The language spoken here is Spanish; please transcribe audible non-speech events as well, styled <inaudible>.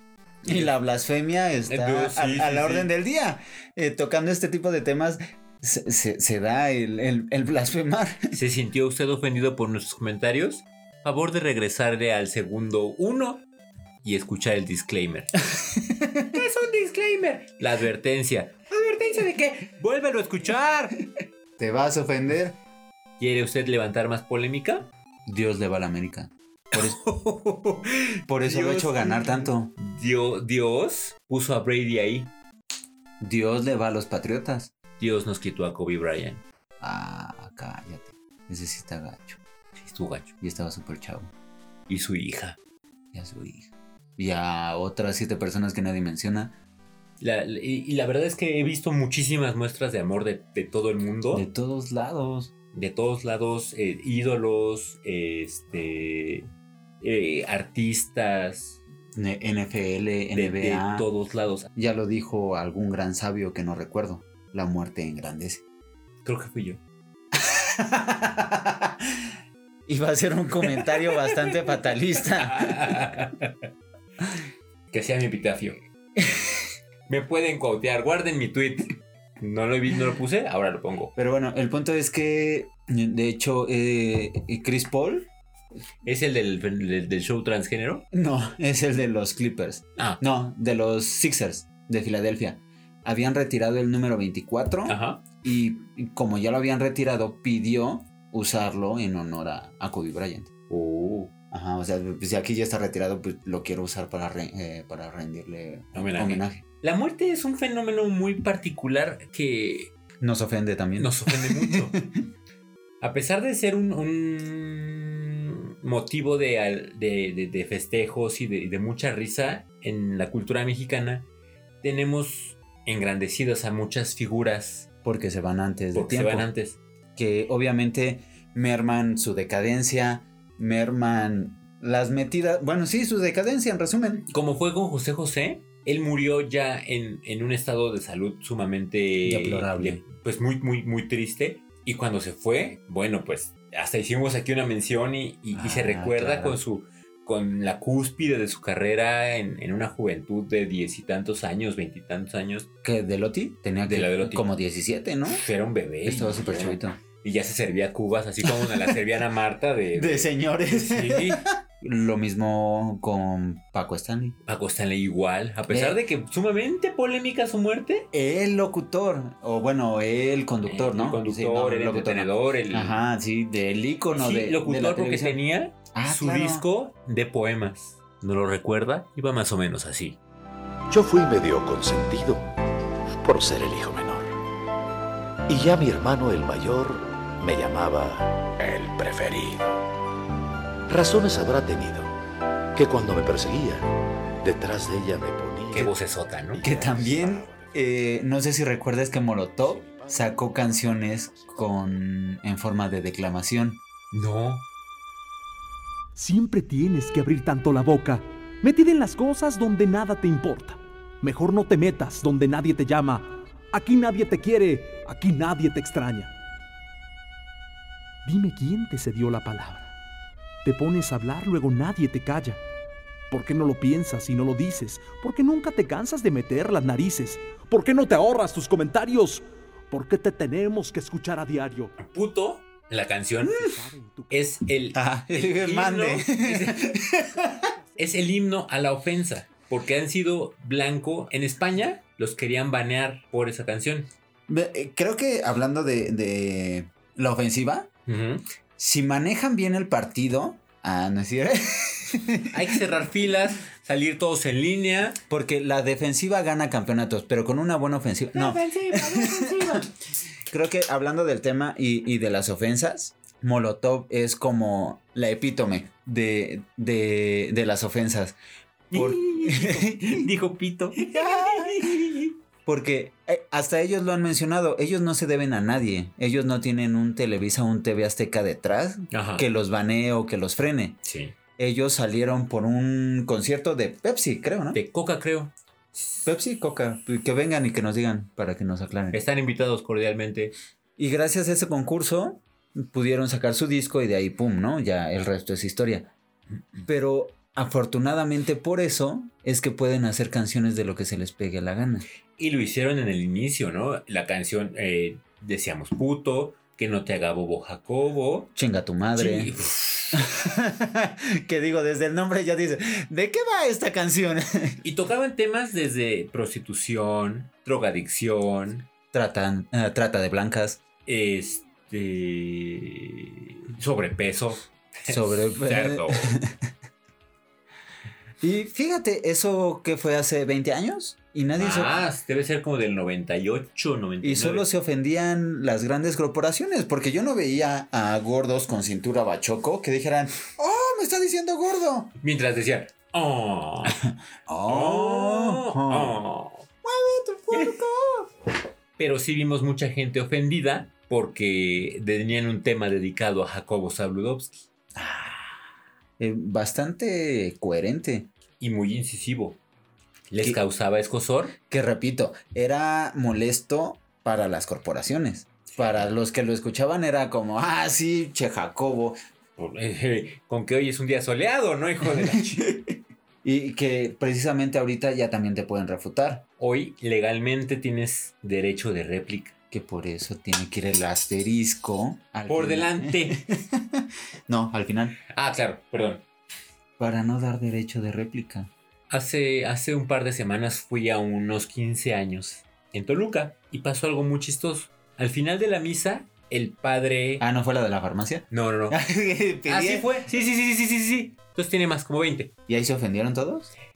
Y la blasfemia está Eh, sí, a, a sí, la sí. orden del día. Eh, tocando este tipo de temas, se, se- se da el- el- el blasfemar. ¿Se sintió usted ofendido por nuestros comentarios? Favor de regresarle al segundo uno y escuchar el disclaimer. ¿Qué es un disclaimer? La advertencia. ¿Advertencia de qué? ¡Vuélvelo a escuchar! ¿Te vas a ofender? ¿Quiere usted levantar más polémica? Dios le va a la América. Por eso, por eso lo he Dios. hecho ganar tanto. Dio- Dios puso a Brady ahí. Dios le va a los patriotas. Dios nos quitó a Kobe Bryant. Ah, cállate. Ese sí está gacho. Su gacho. Y estaba súper chavo. Y su hija. Y a su hija. Y a otras siete personas que nadie menciona. La- y, y la verdad es que he visto muchísimas muestras de amor de, de todo el mundo, De de, todos lados. todos lados, eh, ídolos, este, eh, artistas, Ne- NFL, de, de NBA. todos lados. Ya lo dijo algún gran sabio que no recuerdo. La muerte engrandece. Creo que fui yo. <laughs> <laughs> Iba a ser un comentario bastante fatalista. que sea mi epitafio. <laughs> Me pueden cotear, guarden mi tweet. No lo, vi, no lo puse, ahora lo pongo. <laughs> Pero bueno, el punto es que, de hecho, eh, Chris Paul ¿Es el del, del- del show transgénero? no es el de los Clippers. Ah, No, de los Sixers de Filadelfia. Habían retirado el número 24 ajá. y, y como ya lo habían retirado, pidió usarlo en honor a, a Kobe Bryant. Uh, Ajá, o sea, pues, si aquí ya está retirado, pues lo quiero usar para, re- eh, para rendirle Homenaje. homenaje. La muerte es un fenómeno muy particular que Nos ofende también. nos ofende mucho. A pesar de ser un, un motivo de, al- de- de- de festejos y de, de mucha risa en la cultura mexicana, tenemos engrandecidas a muchas figuras Porque se van antes de porque se tiempo. van antes. que obviamente merman su decadencia, merman las metidas. Bueno, sí, su decadencia, en resumen. Como fue con José José, él murió ya en, en un estado de salud sumamente... Deplorable. de- pues muy, muy, muy triste. Y cuando se fue, bueno, pues hasta hicimos aquí una mención y, y- y se Ah, recuerda claro. con su con la cúspide de su carrera en, en una juventud de diez y tantos años, veintitantos años, Que Deloti tenía De que- la Delotti. como 17, ¿no? era un bebé. Estaba y- súper chavito. Y ya se servía cubas, así como la servían a Marta de... <laughs> De señores. Eh, Sí, <laughs> Lo mismo con Paco Stanley. Paco Stanley igual, a Eh. pesar de que sumamente polémica su muerte, El locutor, o bueno, el conductor, ¿no? El conductor, Sí, no, el locutor, no. entretenedor, el Ajá, sí, del ícono Sí, de. locutor de la porque televisión. tenía Ah, su claro. disco de poemas. ¿No lo recuerda? Iba más o menos así. Yo fui medio consentido por ser el hijo menor. Y ya mi hermano el mayor me llamaba el preferido. Razones habrá tenido que cuando me perseguía, detrás de ella me ponía... Qué vocesota, ¿no? Que también, eh, no sé si recuerdas que Molotov sacó canciones con en forma de declamación. <laughs> No. Siempre tienes que abrir tanto la boca, metida en las cosas donde nada te importa. Mejor no te metas donde nadie te llama. Aquí nadie te quiere, aquí nadie te extraña. Dime quién te cedió la palabra. Te pones a hablar, luego nadie te calla. ¿Por qué no lo piensas y no lo dices? ¿Por qué nunca te cansas de meter las narices? ¿Por qué no te ahorras tus comentarios? ¿Por qué te tenemos que escuchar a diario? Puto, la canción es el. Ah, <laughs> himno- es, es el himno a la ofensa. Porque han sido blanco. En España los querían banear por esa canción. eh, Creo que hablando de, de la ofensiva, Ujú. si manejan bien el partido, ah, no es cierto. <laughs> Hay que cerrar filas, salir todos en línea. Porque la defensiva gana campeonatos, pero con una buena ofensiva. No. Creo que hablando del tema y, y de las ofensas, Molotov es como la epítome de, de, de las ofensas. <laughs> Por- <laughs> Dijo <laughs> Pito. Porque eh, hasta ellos lo han mencionado, ellos no se deben a nadie, ellos no tienen un Televisa o un TV Azteca detrás Ajá. que los banee o que los frene. Sí. Ellos salieron por un concierto de Pepsi, creo, ¿no? De Coca, creo. Pepsi, Coca, que vengan y que nos digan para que nos aclaren. Están invitados cordialmente. Y gracias a ese concurso pudieron sacar su disco y de ahí, pum, ¿no? Ya el resto es historia. Pero afortunadamente por eso es que pueden hacer canciones de lo que se les pegue la gana. Y lo hicieron en el inicio, ¿no? La canción, eh, decíamos puto, que no te haga bobo Jacobo. Chinga tu madre. Sí, <laughs> que digo, desde el nombre ya dice, ¿de qué va esta canción? <laughs> Y tocaban temas desde prostitución, drogadicción, Tratan, eh, trata de blancas, este. sobrepeso. sobre... <laughs> Cerdo. Y fíjate, eso que fue hace 20 años y <laughs> nadie hizo- Más, debe ser como del 98, 99. Y solo se ofendían las grandes corporaciones, porque yo no veía a gordos con cintura bachoco que dijeran, ¡Oh, me está diciendo gordo! Mientras decían. Oh, ¡Oh! oh, oh. Pero sí vimos mucha gente ofendida porque tenían un tema dedicado a Jacobo Zabludovsky Eh, bastante coherente. y muy incisivo. Les ¿Qué? causaba escosor. Que repito, era molesto para las corporaciones. Para los que lo escuchaban era como, ah, sí, che Jacobo. por- <laughs> eh, Con que hoy es un día soleado, ¿no, hijo de la chi- Y que precisamente ahorita ya también te pueden refutar. Hoy legalmente tienes derecho de réplica. Que por eso tiene que ir el asterisco. al Por final. delante. <laughs> No, al final. <laughs> Ah, claro, perdón. Para no dar derecho de réplica. Hace, hace un par de semanas fui a unos 15 años en Toluca y pasó algo muy chistoso. Al final de la misa, el padre... Ah, ¿no fue la de <laughs> la farmacia? No, no, no. Así Así fue. Sí, sí, sí, sí, sí, sí, sí. Entonces tiene más, como 20. ¿Y ahí se ofendieron todos?